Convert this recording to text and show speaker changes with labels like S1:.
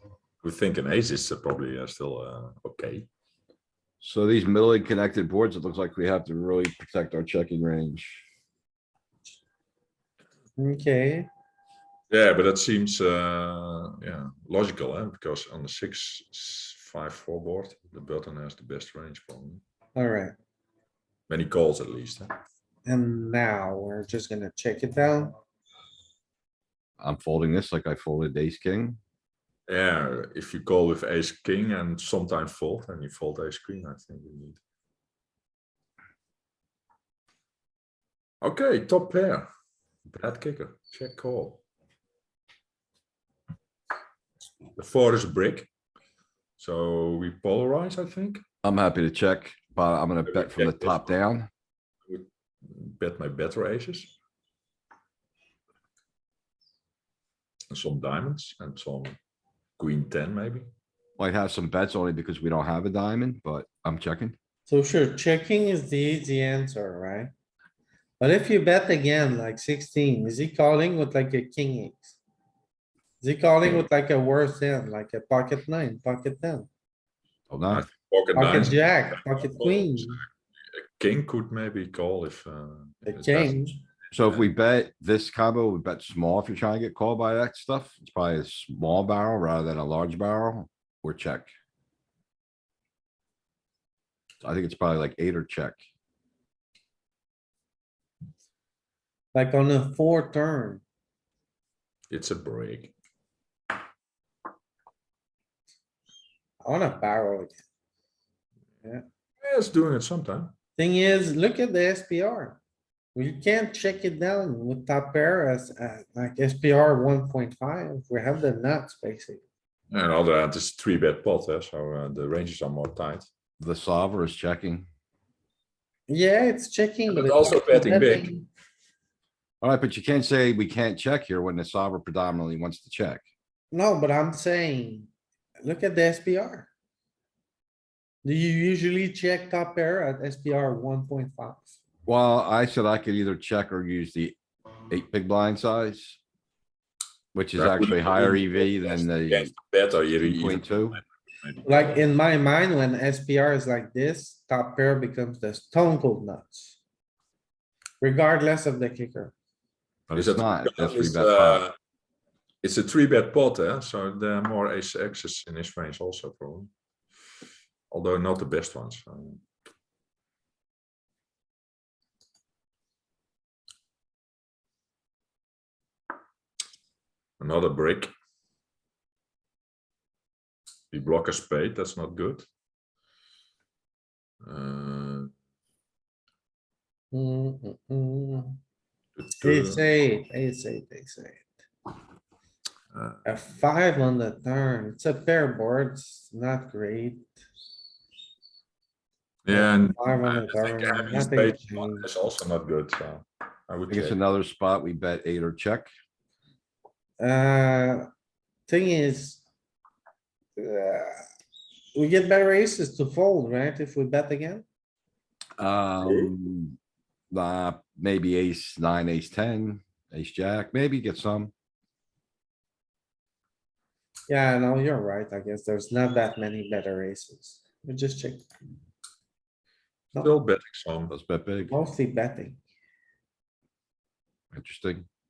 S1: We think an ace is uh, probably uh, still uh, okay.
S2: So these middling connected boards, it looks like we have to really protect our checking range.
S3: okay,
S1: Yeah, but that seems uh, yeah logical, eh? because on the six s- five four board, the button has the best range probably.
S3: alright.
S1: Many calls at least. eh?
S3: And now we're just gonna check it down.
S2: I'm folding this like I folded ace king.
S1: Yeah, if you call with ace king and sometimes fold, and you fold ace queen, I think you need. Okay, top pair, bad kicker, check call. The four is a brick, so we polarize, I think.
S2: I'm happy to check, but I'm gonna
S1: Maybe
S2: bet from the
S1: check this
S2: top
S1: one.
S2: down.
S1: bet my better aces. And some diamonds and some queen ten maybe.
S2: Might have some bets only because we don't have a diamond, but I'm checking.
S3: So sure, checking is the easy answer, right? But if you bet again, like sixteen, is he calling with like a king X? Is he calling with like a worse end, like a pocket nine, pocket ten,
S2: Hold on.
S1: Pocket
S3: pocket
S1: nines,
S3: jack, pocket queen,
S1: king could maybe call if. uh,
S3: the king?
S1: it doesn't.
S2: So if we bet this combo, we bet small if you're trying to get called by that stuff. It's probably a small barrel rather than a large barrel or check. I think it's probably like eight or check.
S3: Like on a four turn,
S1: It's a break.
S3: on a barrel. again.
S1: Yeah, it's doing it sometime.
S3: Thing is, look at the SPR. We can't check it down with top pair as, uh, like SPR one point five. We have the nuts basically.
S1: And on the other hand, it's three bet pot, eh, so uh, the ranges are more tight.
S2: The solver is checking.
S3: Yeah, it's checking.
S1: But
S3: it's
S1: also betting big.
S2: Alright, but you can't say we can't check here when the solver predominantly wants to check.
S3: No, but I'm saying, look at the SPR. Do you usually check top pair at SPR one point five?
S2: Well, I said I could either check or use the eight big blind size. Which is
S1: That would
S2: actually
S1: be
S2: higher EV
S1: against-
S2: than the
S1: against Better, you even.
S2: point two.
S3: Like in my mind, when SPR is like this, top pair becomes the stone cold nuts. Regardless of the kicker.
S2: But
S1: Is
S2: it's
S1: that-
S2: not, that's three
S1: it's,
S2: bet pot.
S1: uh, It's a three bet pot, eh? so there are more ace X's in his range also probably. Although not the best ones. um, Another brick. We block a spade, that's not good. Uh,
S3: Mm, mm, mm.
S1: the
S3: Ace
S1: turn,
S3: eight, ace eight, ace eight.
S1: uh,
S3: A five on the turn. It's a pair board. It's not great.
S1: Yeah, and
S3: Five on
S1: I
S3: the
S1: think
S3: turn,
S1: having
S3: nothing
S1: spade
S3: changed.
S1: It's also not good, so I
S2: I
S1: would
S2: think it's
S1: check.
S2: another spot we bet eight or check.
S3: Uh, thing is. uh, We get better aces to fold, right? If we bet again,
S2: Um, nah, maybe ace nine, ace ten, ace jack, maybe get some.
S3: yeah, no, you're right. I guess there's not that many better aces. We just check,
S1: Still betting some
S2: Let's bet big.
S3: mostly betting.
S2: Interesting.